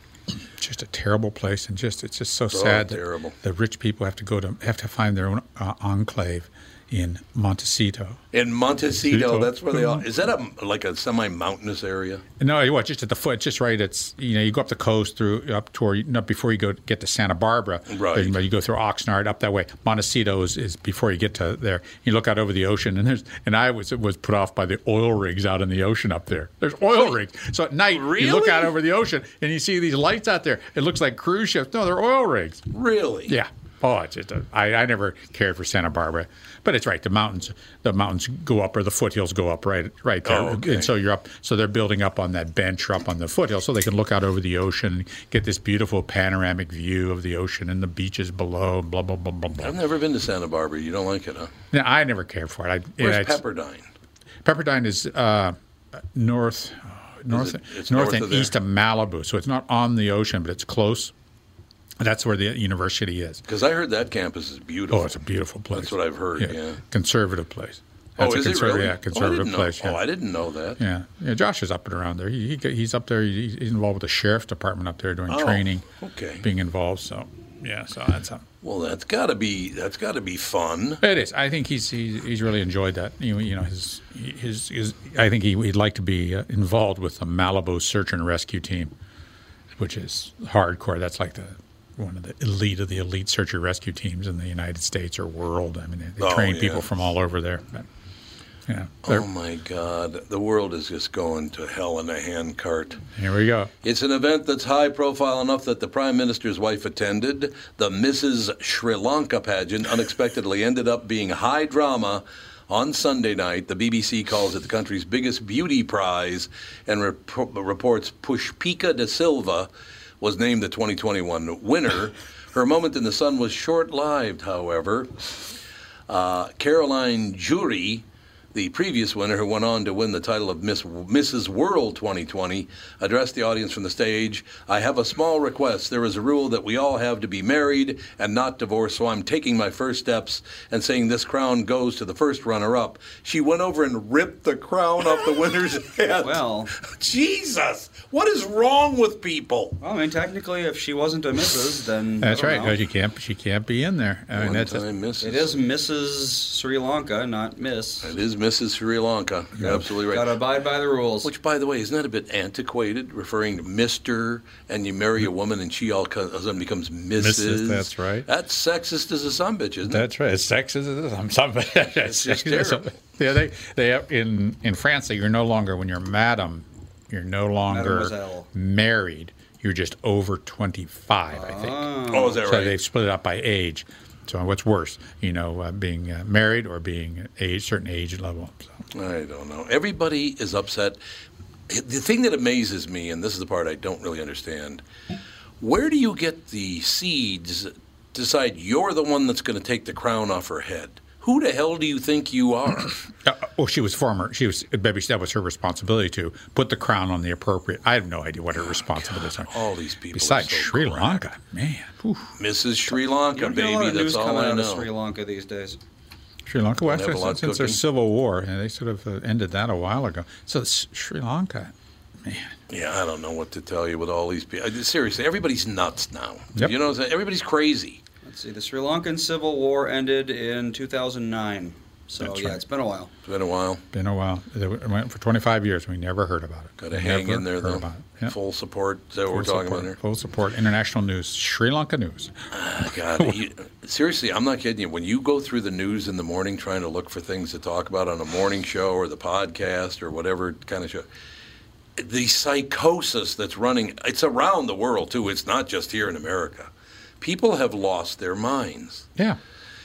Just a terrible place, and just it's just so So sad that Oh, terrible. the rich people have to go to have to find their own uh, enclave in Montecito. In Montecito, Montecito. that's where they are. Is that Mm-hmm. a like a semi-mountainous area? No, you what? Just at the foot, just right. It's you know, you go up the coast through up toward not before you go get to Santa Barbara. Right. You, know, you go through Oxnard up that way. Montecito is, is before you get to there. You look out over the ocean, and there's and I was was put off by the oil rigs out in the ocean up there. There's oil rigs. So at night, you look Really? out over the ocean and you see these lights out there. It looks like cruise ships. No, they're oil rigs. Really? Yeah. Oh, it's just a, I, I never cared for Santa Barbara, but it's right. The mountains, the mountains go up, or the foothills go up, right, right there. Oh, okay. And so you're up. So they're building up on that bench or up on the foothill, so they can look out over the ocean, and get this beautiful panoramic view of the ocean and the beaches below. Blah blah blah blah blah. I've never been to Santa Barbara. You don't like it, huh? Now, I never cared for it. I, Where's it's- Pepperdine? Pepperdine is uh, north, north, it- it's north, north of and there. east of Malibu. So it's not on the ocean, but it's close. That's where the university is. Because I heard that campus is beautiful. Oh, it's a beautiful place. That's what I've heard. Yeah. Conservative place. That's oh, a is it conservative, really? Yeah, conservative oh, I didn't place. Know. Yeah. Oh, I didn't know that. yeah. Yeah, Josh is up and around there. He, he he's up there. He, he's involved with the sheriff's department up there doing Oh, training. okay. Being involved. So yeah. So that's a, Well, that's got to be that's got to be fun. it is. I think he's he's, he's really enjoyed that. You, you know his his, his I think he, he'd like to be uh, involved with the Malibu search and rescue team, which is hardcore. That's like the one of the elite of the elite search and rescue teams in the United States or world. I mean, they, they Oh, train yeah. people from all over there. But, yeah. Oh my God, the world is just going to hell in a handcart. Here we go. It's an event that's high profile enough that the Prime Minister's wife attended. The Mrs. Sri Lanka pageant unexpectedly ended up being high drama on Sunday night. The BBC calls it the country's biggest beauty prize and rep- reports Pushpika da Silva was named the 2021 winner. Her moment in the sun was short lived, however. Uh, Caroline Jury the previous winner, who went on to win the title of Miss Mrs. World 2020, addressed the audience from the stage. I have a small request. There is a rule that we all have to be married and not divorced, so I'm taking my first steps and saying this crown goes to the first runner-up. She went over and ripped the crown off the winner's head. Well, Jesus, what is wrong with people? Well, I mean, technically, if she wasn't a Mrs., then That's I right. don't know. Because you can't, she can't be in there. I mean, that's It is Mrs. Sri Lanka, not Miss. It is Mrs. Sri Lanka. You're absolutely right. Got to abide by the rules. Which, by the way, isn't that a bit antiquated? Referring to Mister, and you marry a woman, and she all co- of a sudden becomes Mrs. Mrs., that's right. That's sexist as a sumbitch, isn't it? That's right. It's sexist. I'm something. It's just terrible. Yeah, they they in in France that you're no longer when you're madam, you're no longer Mademoiselle. married. You're just over 25, I think. Oh, is that so right? they've split it up by age. So what's worse, you know, uh, being uh, married or being a certain age level. I don't know. Everybody is upset. The thing that amazes me, and this is the part I don't really understand, where do you get the seeds to decide you're the one that's going to take the crown off her head? Who the hell do you think you are? Uh, oh, she was former. She was maybe that was her responsibility to put the crown on the appropriate. I have no idea what her responsibilities are. Oh, All these people. Besides Sri Lanka, man, Mrs. Sri Lanka, You don't get a lot baby. of That's news all coming I out of know. Sri Lanka these days. Sri Lanka. Well, Don't have a lot since, since their cooking. civil war, and they sort of uh, ended that a while ago. So S- Sri Lanka. Yeah, I don't know what to tell you with all these people. Seriously, everybody's nuts now. Yep. You know, what I'm saying? everybody's crazy. Let's see. The Sri Lankan Civil War ended in 2009. So, That's yeah, right. it's been a while. It's been a while. Been a while. They w- went for 25 years. We never heard about it. Got to We hang never in there, heard though. about it. Full support. Is that what Full we're talking support, about here? Full support. International news. Sri Lanka news. God, you, seriously, I'm not kidding you. When you go through the news in the morning trying to look for things to talk about on a morning show or the podcast or whatever kind of show, the psychosis that's running, it's around the world too. It's not just here in America. People have lost their minds. Yeah.